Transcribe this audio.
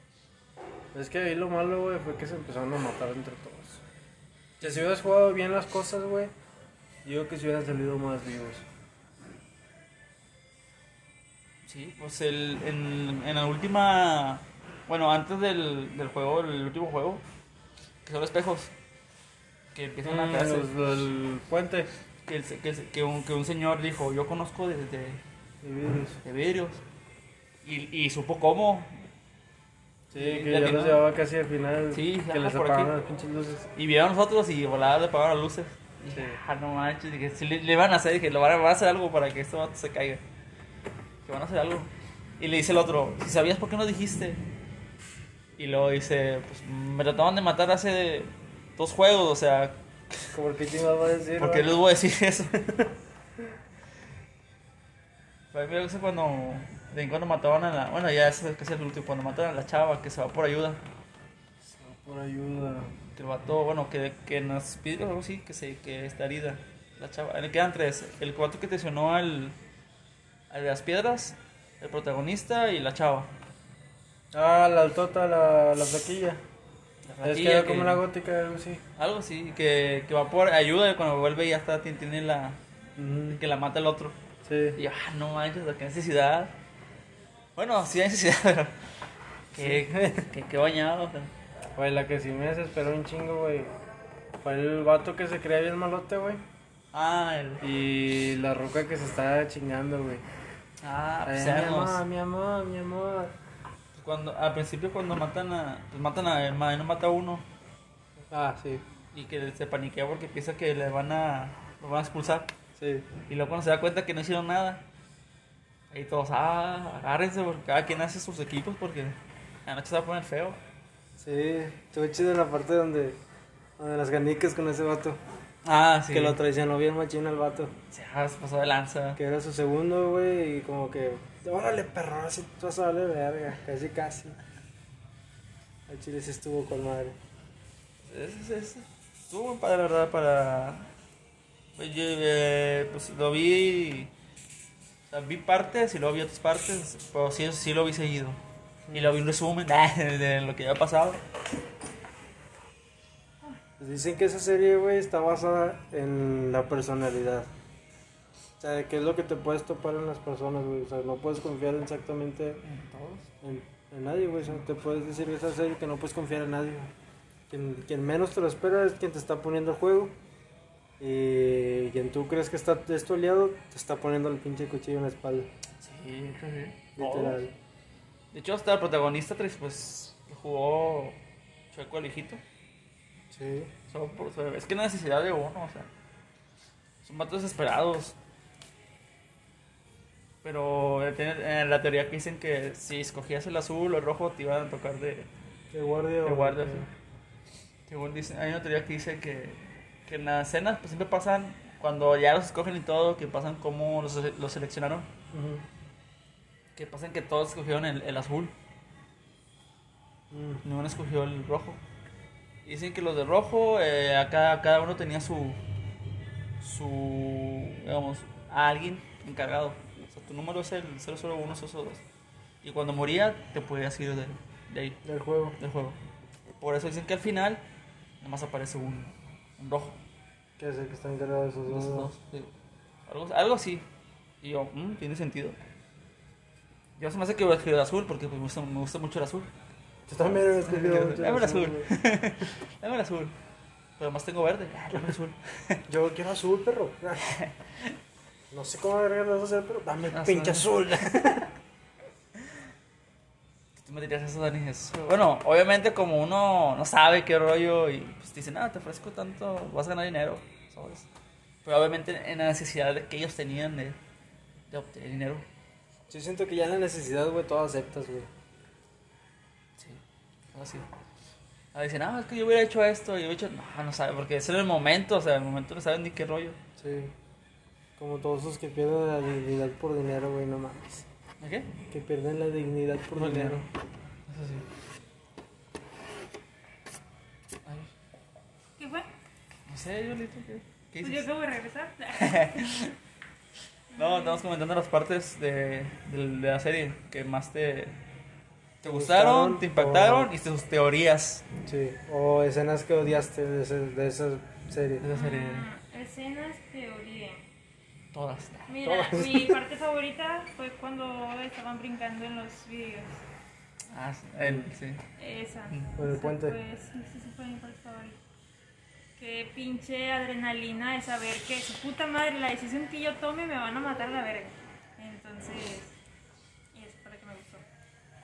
Es que ahí lo malo, güey, fue que se empezaron a matar entre todos. Que si hubieras jugado bien las cosas, güey, yo creo que si hubieran salido más vivos. Sí, pues el, en, en la última. Bueno, antes del, del juego, el último juego, que son los espejos. Que empiezan a Mm, caerse. los- los- el puente Que, el se- que, el se- que un, que un señor dijo: Yo conozco desde de, y virus. de vidrios. Y, y supo cómo. Sí, Y que ya ya tiene- los llevaba casi al final. Sí, que ajá, les por apagaron aquí. las pinches luces. Y vieron a nosotros y volada le apagaron las luces. Y Sí. dije, ah, no manches. Dije: si le, le van a hacer, dije, lo van a, van a hacer algo para que este vato se caiga. Que van a hacer algo. Y le dice el otro: Si sabías por qué no dijiste. Y luego dice: Pues me trataban de matar hace dos juegos, o sea, ¿Por qué chingados va a decir? ¿por qué güey? les voy a decir eso? Para mí me gusta cuando. De cuando mataban a la. Bueno, ya eso es casi el último. Cuando mataron a la chava que se va por ayuda. Por ayuda. Que el Este vato, bueno, que, que nos pide algo así, que, se, que está herida. La chava. Le quedan tres. El cuatro que tensionó al. Al de las piedras, el protagonista y la chava. Ah, la altota, la, la flaquilla. La es que flaquilla era como una gótica, algo así. Algo así, que, que va por ayuda y cuando vuelve ya está, tiene, tiene la. Ujú. Que la mata el otro. Sí. Y yo, ah, no manches, qué necesidad. Bueno, sí hay necesidad, pero. Qué, qué, qué bañado, o sea. Güey, la que sí me desesperó un chingo, güey. Fue el vato que se creía bien malote, güey. Ah, el. Y la roca que se estaba chingando, güey. Ah, Eh, pues mi éramos- amor, mi amor, mi amor. Cuando, al principio, cuando matan a. Pues matan a. Madeno mata a uno. Ah, sí. Y que se paniquea porque piensa que le van a. Lo van a expulsar. Sí. Y luego cuando se da cuenta que no hicieron nada. Ahí todos, ah, agárrense porque cada quien hace sus equipos porque. La noche se va a poner feo. Sí. Estuvo chido la parte donde, donde las ganicas con ese vato. Ah, sí. Que lo traicionó bien machín el vato. Se ah, se pasó de lanza. Que era su segundo, güey, y como que, órale, perro, así tú vas a darle verga, casi, casi. El chile sí estuvo con madre. Es, es, es- Estuvo muy padre, la verdad, para... Pues, yo, eh, pues lo vi... o sea, vi partes y luego vi otras partes, pero sí, sí lo vi seguido. Y lo vi un resumen de lo que había pasado. Pues Dicen que esa serie, güey, está basada en la personalidad. O sea, de qué es lo que te puedes topar en las personas, güey. O sea, no puedes confiar exactamente en, en nadie, güey. O sea, te puedes decir esa serie que no puedes confiar en nadie. güey. Quien, quien menos te lo espera es quien te está poniendo el juego. Y quien tú crees que está es tu aliado, te está poniendo el pinche cuchillo en la espalda. Sí, Oh. Literal. De hecho, hasta el protagonista, Tris, pues, jugó chueco al hijito. Sí. Solo por- es que no hay necesidad de uno, o sea. Son vatos desesperados. Pero eh, tiene- en la teoría que dicen que si escogías el azul o el rojo te iban a tocar de, Que guardia. de o- guardia. sí. Según dicen, hay una teoría que dice que, que en las cenas pues, siempre pasan, cuando ya los escogen y todo, que pasan como los, los seleccionaron. Ujú. Que pasan que todos escogieron el, el azul. Mm. Ninguno escogió el rojo. Dicen que los de rojo, eh, a cada, cada uno tenía su. su. digamos, a alguien encargado. O sea, tu número es el 001, 002. Y cuando moría, te podías ir de, de ahí, Del juego. del juego. Por eso dicen que al final, nomás aparece un, un rojo. Que es el que está encargado de esos de esos dos. dos, sí. Algo, algo así. Y yo, "Mm, tiene sentido. Yo se me hace que voy a escribir el azul porque pues, me, gusta, me gusta mucho el azul. Yo también he escogido mucho Dame el azul. güey. Dame el azul. Pero más tengo verde. Ah, Dame el azul. Yo quiero azul, perro. No sé cómo agregarle eso azul, pero dame Ah, Azul. pinche azul. Tú me dirías eso, Dani. Es- Bueno, obviamente como uno no sabe qué rollo y pues te dicen, ah, te ofrezco tanto, vas a ganar dinero. ¿sabes? Pero obviamente en la necesidad de que ellos tenían de, de obtener dinero. Yo siento que ya en la necesidad, güey, todo aceptas, güey. Sí, algo así. Ah, dicen, ah, es que yo hubiera hecho esto. Y yo he hecho, no, no sabe, porque es en el momento, o sea, en el momento no saben ni qué rollo. Sí. Como todos esos que pierden la dignidad por dinero, güey, no mames. ¿De qué? Que pierden la dignidad por Por dinero. dinero. Eso sí. Ay, ¿Qué fue? no sé, Yolito, ¿qué, qué Pues yo dices? acabo de regresar. No, estamos comentando las partes de, de, de la serie que más te, te gustaron, gustaron te impactaron o- y sus teorías Sí. O escenas que odiaste de, ese- de esa serie. de la serie. Ah, Escenas teoría. Todas. Mira, Todas. mi parte favorita fue cuando estaban brincando en los vídeos. Ah, sí, el- sí. Esa. Mm. Por el Esa puente. fue- sí, sí, sí, fue mi parte favorita. Qué pinche adrenalina de saber que su puta madre, la decisión que yo tome me van a matar la verga. Entonces, y es para que me gustó.